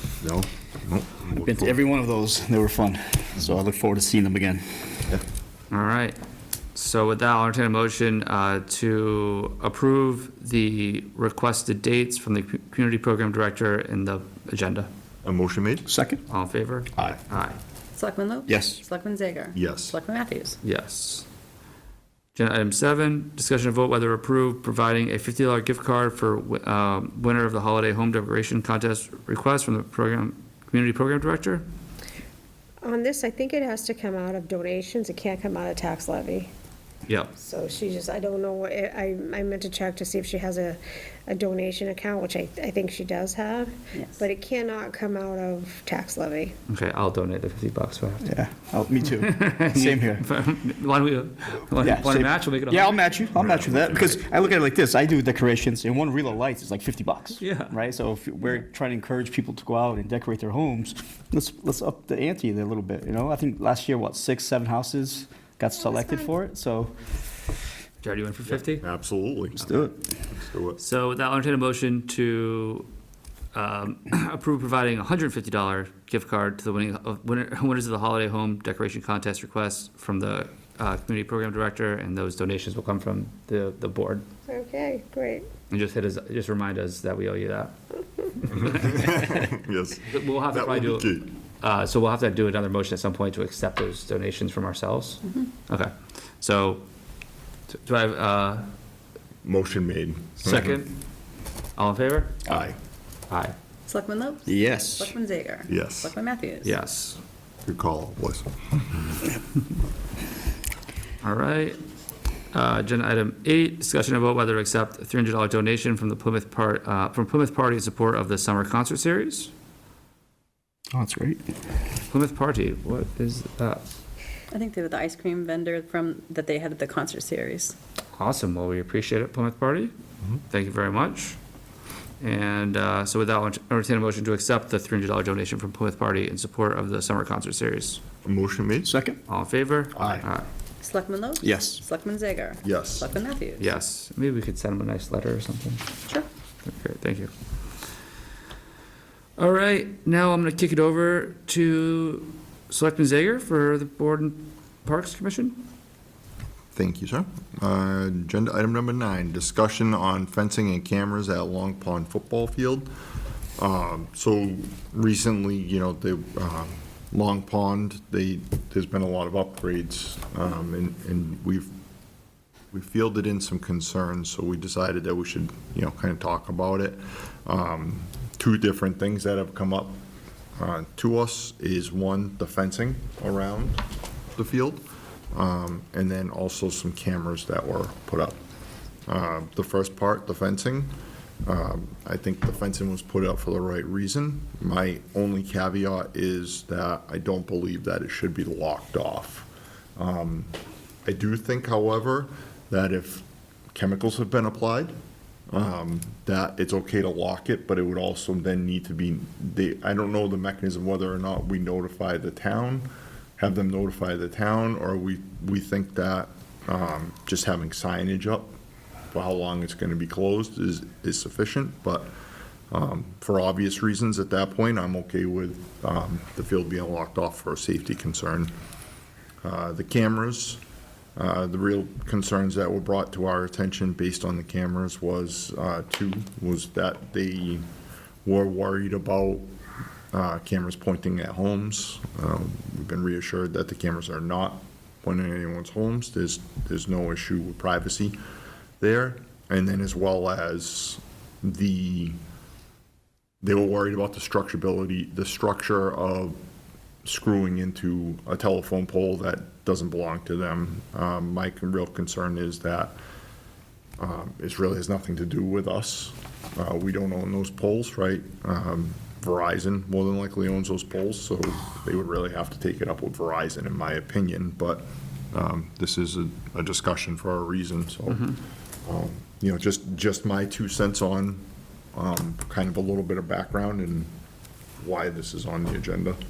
No? Been to every one of those, they were fun, so I look forward to seeing them again. All right. So with that, I'll entertain a motion uh, to approve the requested dates from the cu- Community Program Director in the agenda. A motion made? Second? All in favor? Aye. Aye, Selectman Lopes? Yes. Selectman Zager? Yes. Selectman Matthews? yes. Agenda item seven, discussion of vote whether approve providing a fifty dollar gift card for wi- um, winner of the holiday home decoration contest request from the program, Community Program Director? On this, I think it has to come out of donations, it can't come out of tax levy. Yep. So she just, I don't know, I, I meant to check to see if she has a, a donation account, which I, I think she does have. Yes. But it cannot come out of tax levy. Okay, I'll donate the fifty bucks. if I have to. Yeah, oh, me too. Same here. Why don't we, want Yeah, to same. match? We'll make it a Yeah, I'll hundred. match you, I'll match you with that, because I look at it like this, I do decorations, and one reel of lights is like fifty bucks. Yeah. Right, so if we're trying to encourage people to go out and decorate their homes, let's, let's up the ante there a little bit, you know? I think last year, what, six, seven houses got selected for it, so. Jared, you in for fifty? Absolutely. Let's do it. Let's do it. So with that, I'll entertain a motion to um, approve providing a hundred and fifty dollar gift card to the winning, of- winner- winners of the holiday home decoration contest request from the uh, community program director, and those donations will come from the, the board. Okay, great. And just hit us, just remind us that we owe you that. Yes. We'll have to That probably would do, be key. uh, so we'll have to do another motion at some point to accept those donations from ourselves. Okay, so, do- do I have, uh, Motion made. second? All in favor? Aye. Aye. Selectman Lopes? Yes. Selectman Zager? Yes. Selectman Matthews? Yes. Good call, boys. All right. Uh, Agenda item eight, discussion about whether to accept a $300 donation from the Plymouth Part, uh, from Plymouth Party in support of the summer concert series. Oh, that's great. Plymouth Party, what is that? I think they were the ice cream vendor from, that they had at the concert series. Awesome. Well, we appreciate it, Plymouth Party. Mm-hmm. Thank you very much. And uh, so with that, I'll entertain a motion to accept the $300 donation from Plymouth Party in support of the summer concert series. Motion made? Second? All in favor? Aye. Selectman Lopes? Yes. Selectman Zager? Yes. Selectman Matthews? Yes. Maybe we could send them a nice letter or something. Sure. Great, thank you. All right, now I'm gonna kick it over to Selectman Zager for the Board and Parks Commission. Thank you, sir. Uh, Agenda item number nine, discussion on fencing and cameras at Long Pond Football Field. Um, So recently, you know, the um, Long Pond, they, there's been a lot of upgrades, um, and and we've, we fielded in some concerns, so we decided that we should, you know, kind of talk about it. Um, Two different things that have come up uh, to us is, one, the fencing around the field, um, and then also some cameras that were put up. Uh, The first part, the fencing, um, I think the fencing was put up for the right reason. My only caveat is that I don't believe that it should be locked off. Um, I do think, however, that if chemicals have been applied, um, that it's okay to lock it, but it would also then need to be, they, I don't know the mechanism whether or not we notify the town, have them notify the town, or we, we think that, um, just having signage up for how long it's gonna be closed is, is sufficient, but, um, for obvious reasons, at that point, I'm okay with, um, the field being locked off for a safety concern. Uh, The cameras, uh, the real concerns that were brought to our attention based on the cameras was, uh, two, was that they were worried about uh, cameras pointing at homes. Um, We've been reassured that the cameras are not pointing at anyone's homes. There's, there's no issue with privacy there. And then as well as the, they were worried about the structurability, the structure of screwing into a telephone pole that doesn't belong to them. Um, My con- real concern is that um, it really has nothing to do with us. Uh, We don't own those poles, right? Um, Verizon more than likely owns those poles, so they would really have to take it up with Verizon, in my opinion. But um, this is a a discussion for a reason, so, um, you know, just, just my two cents on um, kind of a little bit of background and why this is on the agenda.